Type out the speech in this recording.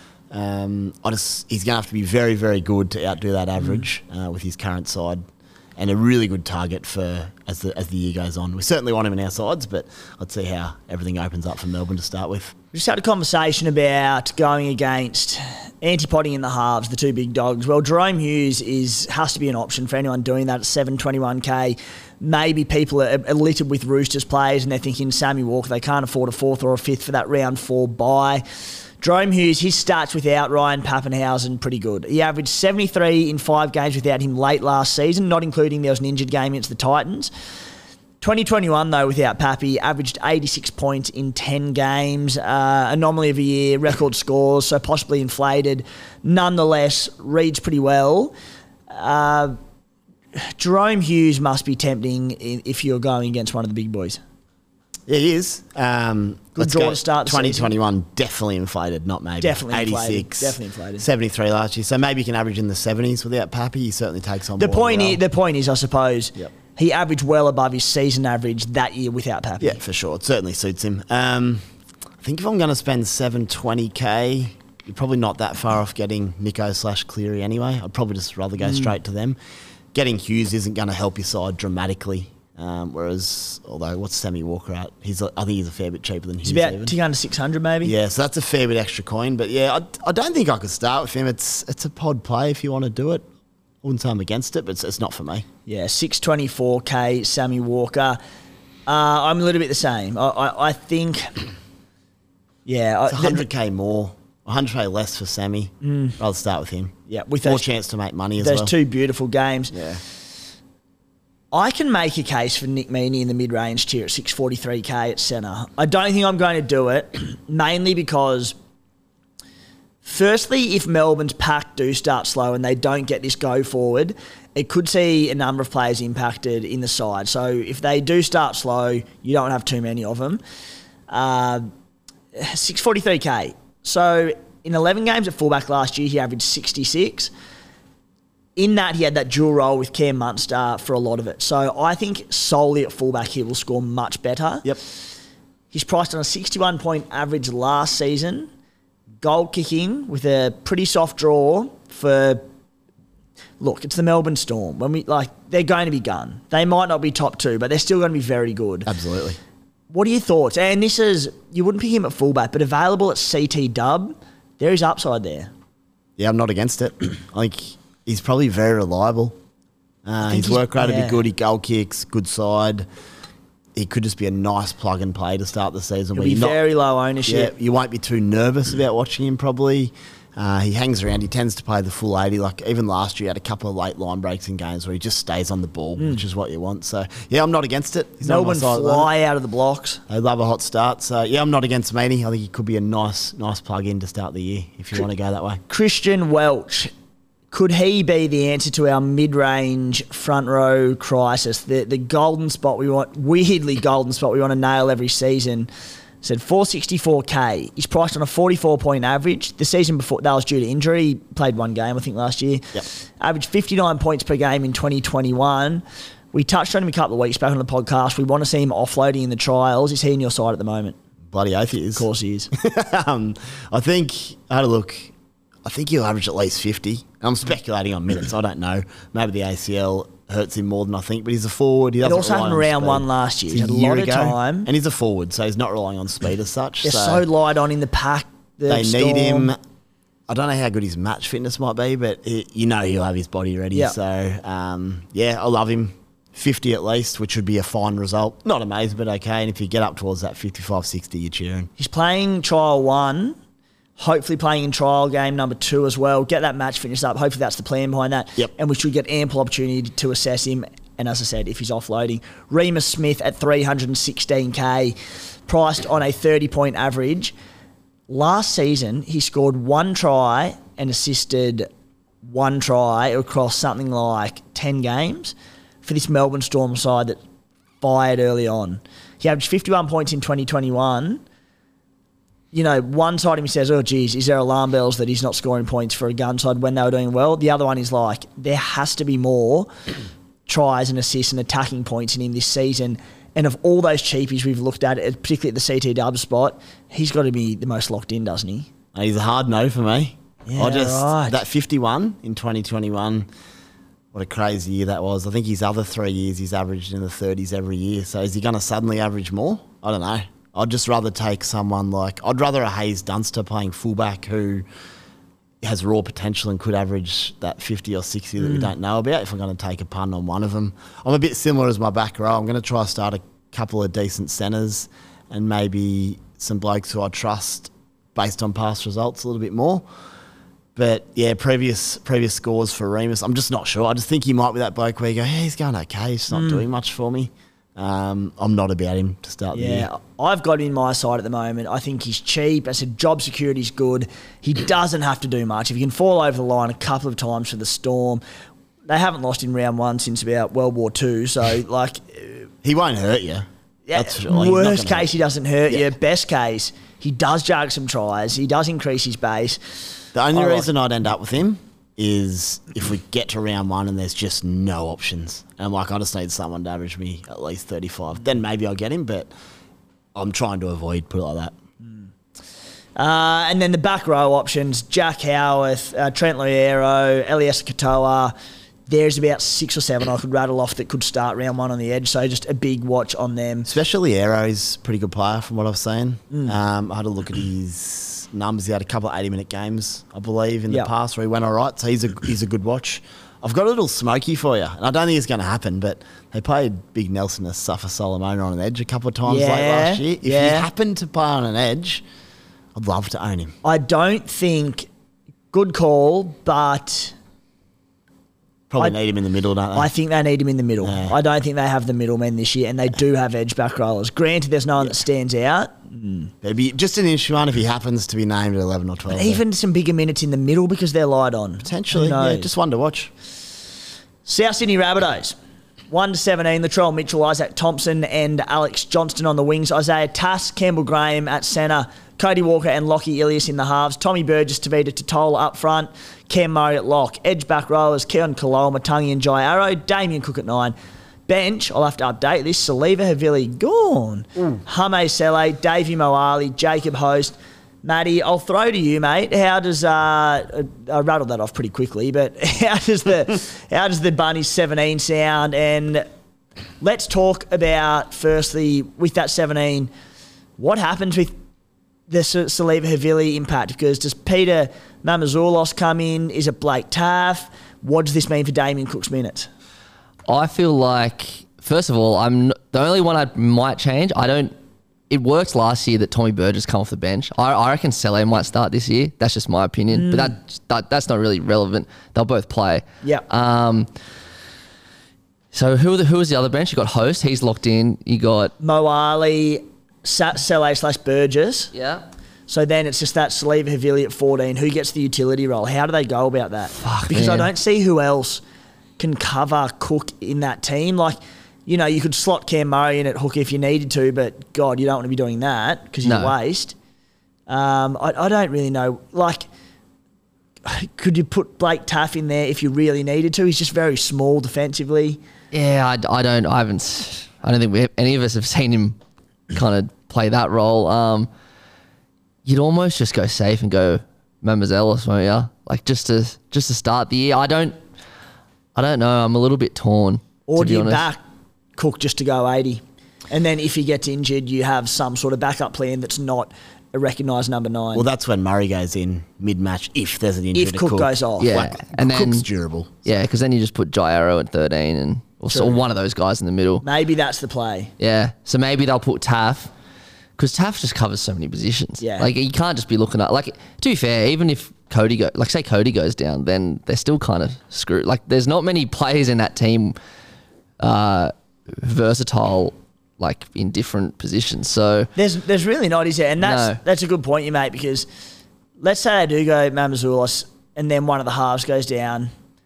Um, I just he's going to have to be very, very good to outdo that average uh, with his current side, and a really good target for as the as the year goes on. We certainly want him in our sides, but let's see how everything opens up for Melbourne to start with. We just had a conversation about going against anti-potting in the halves, the two big dogs. Well, Jahrome Hughes is has to be an option for anyone doing that at 721k. Maybe people are, are littered with Roosters players and they're thinking Sammy Walker, they can't afford a fourth or a fifth for that round four bye. Jahrome Hughes, his stats without Ryan Papenhuyzen, pretty good. He averaged 73 in five games without him late last season, not including there was an injured game against the Titans. 2021, though, without Pappy, averaged 86 points in 10 games. Uh, anomaly of a year, record scores, so possibly inflated. Nonetheless, reads pretty well. Uh, Jahrome Hughes must be tempting if you're going against one of the big boys. He is. Um, Good let's draw go. to start 2021 definitely inflated, not maybe. Definitely inflated, 86, definitely inflated. 73 last year. So maybe you can average in the 70s without Pappy. He certainly takes on The point, well. is, the point is, I suppose, Yep. he averaged well above his season average that year without Pappy. Yeah, for sure. It certainly suits him. Um, I think if I'm going to spend 720k, you're probably not that far off getting Nico slash Cleary anyway. I'd probably just rather Mm. go straight to them. Getting Hughes isn't going to help your side dramatically. Um, whereas, although what's Sammy Walker at? He's I think he's a fair bit cheaper than Hughes. He's about even. tick under 600 maybe. Yeah, so that's a fair bit extra coin. But yeah, I, I don't think I could start with him. It's it's a pod play if you want to do it. I wouldn't say I'm against it, but it's, it's not for me. Yeah, 624k, Sammy Walker. Uh, I'm a little bit the same. I, I, I think, yeah, I, It's 100k more, 100k less for Sammy. I'll start with him. yeah, with More those, chance to make money as those well. two beautiful games. Yeah. I can make a case for Nick Meaney in the mid range tier at 643k at centre. I don't think I'm going to do it, mainly because Firstly, if Melbourne's pack do start slow and they don't get this go forward, it could see a number of players impacted in the side. So if they do start slow, you don't have too many of them. Uh, 643k. So in 11 games at fullback last year, he averaged 66. In that, he had that dual role with Cam Munster for a lot of it. So I think solely at fullback, he will score much better. Yep. He's priced on a 61 point average last season. Goal kicking with a pretty soft draw for. Look, it's the Melbourne Storm. When we like, they're going to be gun. They might not be top two, but they're still going to be very good. Absolutely. What are your thoughts? And this is you wouldn't pick him at fullback, but available at CT Dub. There is upside there. Yeah, I'm not against it. I think he's probably very reliable. Uh, his work rate would yeah. be good. He goal kicks, good side. He could just be a nice plug and play to start the season. He'll be not- very low ownership. Yeah, you won't be too nervous about watching him. Probably, uh, he hangs around. He tends to play the full eighty. Like even last year, he had a couple of late line breaks in games where he just stays on the ball, which is what you want. So yeah, I'm not against it. He's Melbourne the fly out of the blocks. They love a hot start. So yeah, I'm not against Meaney. I think he could be a nice, nice plug in to start the year if you want to go that way. Christian Welch, could he be the answer to our mid-range front row crisis? The the golden spot we want, weirdly golden spot we want to nail every season. Said 464k. He's priced on a 44 point average. The season before that was due to injury. He played one game, I think, last year. Yep. Averaged 59 points per game in 2021. We touched on him a couple of weeks back on the podcast. We want to see him offloading in the trials. Is he in your side at the moment? Bloody oath he is. Of course he is. um, I think I had a look. I think he'll average at least fifty. I'm speculating on minutes. I don't know. Maybe the ACL hurts him more than I think, but he's a forward. He doesn't also happened on round speed. one last year. He's had a lot of time. and he's a forward, so he's not relying on speed as such. They're so, so light on in the pack. the they Storm. need him. I don't know how good his match fitness might be, but he, you know he'll have his body ready. Yeah. So um, yeah, I love him. 50 at least, which would be a fine result. Not amazing, but okay. And if you get up towards that 55 60, you're cheering. He's playing trial one, hopefully playing in trial game number two as well. Get that match finished up. Hopefully that's the plan behind that. Yep. And we should get ample opportunity to assess him. And as I said, if he's offloading, Reimis Smith at 316k, priced on a 30 point average. Last season, he scored one try and assisted one try across something like 10 games for this Melbourne Storm side that fired early on. He averaged 51 points in 2021 you know, one side of me says, oh, geez, is there alarm bells that he's not scoring points for a gun side when they were doing well? The other one is like, there has to be more tries and assists and attacking points in him this season. And of all those cheapies we've looked at, particularly at the CT dub spot, he's got to be the most locked in, doesn't he? Uh, He's a hard no for me. Yeah, I just right. that 51 in 2021. What a crazy year that was. I think his other three years he's averaged in the 30s every year. So is he going to suddenly average more? I don't know. I'd just rather take someone like I'd rather a Hayes Dunster playing fullback who has raw potential and could average that 50 or 60 that we hmm. don't know about if I'm going to take a pun on one of them. I'm a bit similar as my back row. I'm going to try to start a couple of decent centres and maybe some blokes who I trust based on past results a little bit more. But yeah, previous previous scores for Reimis, I'm just not sure. I just think he might be that bloke where you go, yeah, he's going okay. He's not hmm. doing much for me. Um, I'm not about him to start the Yeah, year. I've got him in my side at the moment. I think he's cheap. I said job security's good. He doesn't have to do much. If he can fall over the line a couple of times for the Storm, they haven't lost in round one since about World War Two. So, like, He won't hurt you. Yeah, That's. Like, worst case, he doesn't hurt Yeah. you. Best case, he does jug some tries. He does increase his base. The only I like- reason I'd end up with him is if we get to round one and there's just no options. And I'm like, I just need someone to average me at least 35. Then maybe I'll get him, but I'm trying to avoid, put it like that. Uh, and then the back row options: Jack Howarth, uh, Trent Loiero, Eliesa Katoa. There's about six or seven I could rattle off that could start round one on the edge. So just a big watch on them. Especially Aero is a pretty good player from what I've seen. Mm. Um, I had a look at his numbers. He had a couple of 80 minute games, I believe, in Yep. the past where he went all right. So he's a, he's a good watch. I've got a little smoky for you, and I don't think it's going to happen, but they played Big Nelson Asofa-Solomona on an edge a couple of times late last year. If yeah. he happened to play on an edge, I'd love to own him. I don't think good call, but Probably I- need him in the middle, don't they? I think they need him in the middle. Yeah. I don't think they have the middlemen this year, and they do have edge back rollers. Granted, there's no one that stands out. Hmm. It'd be just an issue one if he happens to be named at 11 or 12. But even some bigger minutes in the middle because they're light on. Potentially, yeah, just one to watch. South Sydney Rabbitohs. 1 to 17, Latrell Mitchell, Izaac Thompson, and Alex Johnston on the wings. Isaiah Tass, Campbell Graham at centre, Cody Walker and Lockie Ilias in the halves. Tommy Burgess, Tevita Tatola up front, Cam Murray at lock. Edge back rowers, Keaon Kaloa, Matangi and Jai Arrow, Damien Cook at nine. Bench, I'll have to update this. Siliva Havili gone. Hame Sele, Davvy Moale, Jacob Host. Matty, I'll throw to you, mate. How does uh, I rattled that off pretty quickly, but how does the how does the Bunny 17 sound? And let's talk about firstly with that 17, what happens with the Siliva Havili impact? Because does Peter Mamouzelos come in? Is it Blake Taaffe? What does this mean for Damien Cook's minutes? I feel like first of all, I'm the only one I might change. I don't. It worked last year that Tommy Burgess come off the bench. I, I reckon Sele might start this year. That's just my opinion, but that, that that's not really relevant. They'll both play. Yeah. Um. So who are the, who was the other bench? You got Host. He's locked in. You got Moale, Sa- Sele slash Burgess. yeah. So then it's just that Siliva Havili at 14. Who gets the utility role? How do they go about that? because I don't see who else can cover Cook in that team. Like, you know, you could slot Cam Murray in at hook if you needed to, but God, you don't want to be doing that because you No. waste. Um, I, I don't really know. Like, could you put Blake Taaffe in there if you really needed to? He's just very small defensively. Yeah, I, I don't. I haven't. I don't think we have, any of us have seen him kind of play that role. Um, you'd almost just go safe and go Mamouzelos, won't you? Like just to just to start the year. I don't. I don't know. I'm a little bit torn. Or to do be you honest. back Cook just to go 80? And then if he gets injured, you have some sort of backup plan that's not a recognised number nine. Well, that's when Murray goes in mid match if there's an injury if to Cook, Cook. goes off. Yeah, Like, and then Cook's durable. yeah, because then you just put Jai Arrow at 13 and or so True. one of those guys in the middle. Maybe that's the play. Yeah. So maybe they'll put Taaffe because Taaffe just covers so many positions. Yeah. Like you can't just be looking at like to be fair, even if Cody go like say Cody goes down, then they're still kind of screwed. Like there's not many players in that team uh versatile like in different positions. So There's there's really not, is there? And that's No. that's a good point you make because let's say they do go Mamouzelos and then one of the halves goes down.